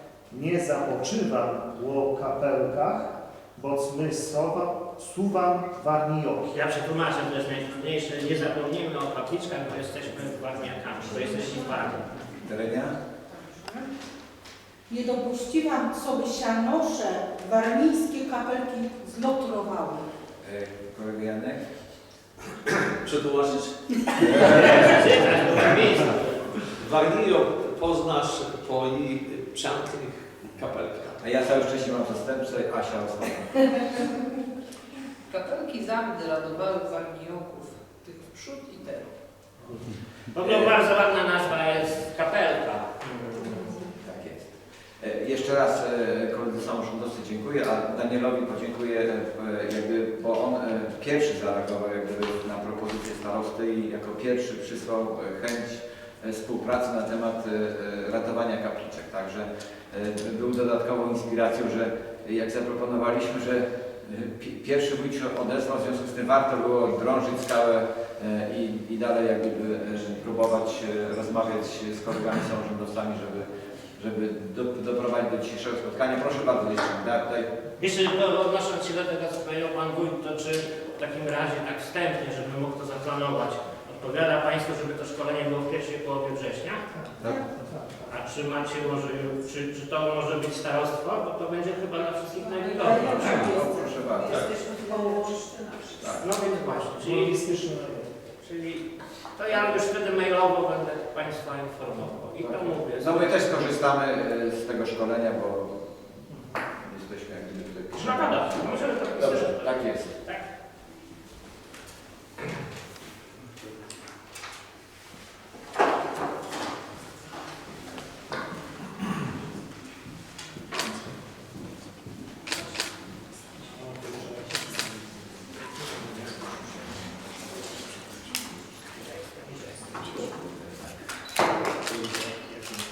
nie zapoczywam o kapelkach, bo smysłowa suwam warnioki. Ja przetłumaczę, to jest najtrudniejsze. Nie zapomnijmy o kapliczkach, bo jesteśmy gwarniakami, bo jesteśmy gwarni. Terenia? Nie dopuściłam, co by sianosze warmińskie kapelki zlotrowały. E, Kolega Janek? Przetłumaczyć. Warnio poznasz po jej pięknych kapelkach. A ja całe szczęście mam zastępcę, Asia. Kapelki zawdy radowały warnioków, tych w przód i tył. W ogóle bardzo ładna nazwa jest kapelka. E, Jeszcze raz e, koledzy samorządowcy dziękuję, a Danielowi podziękuję, e, jakby, bo on pierwszy zareagował jakby na propozycję starosty i jako pierwszy przysłał chęć współpracy na temat ratowania kapliczek. Także był dodatkową inspiracją, że jak zaproponowaliśmy, że pi- pierwszy wójt się odezwał, w związku z tym warto było drążyć skałę i, i dalej jakby próbować rozmawiać z kolegami samorządowcami, żeby żeby do, doprowadzić do dzisiejszego spotkania. Proszę bardzo, jeszcze daj, daj. Jeszcze no, odnosząc się do tego, co powiedział Pan Wójt, to czy w takim razie tak wstępnie, żebym mógł to zaplanować, odpowiada Państwu, żeby to szkolenie było w pierwszej połowie września? A czy macie może, czy, czy to może być starostwo? Bo to będzie chyba dla wszystkich najwygodniej. Tak, tak? No, proszę bardzo. Jesteśmy koło Tak. No więc właśnie, czyli, czyli to ja już wtedy mailowo będę Państwa informował. I to mówię. No my też skorzystamy e, z tego szkolenia, bo jesteśmy jak gdyby tutaj No, no dobrze, tak jest.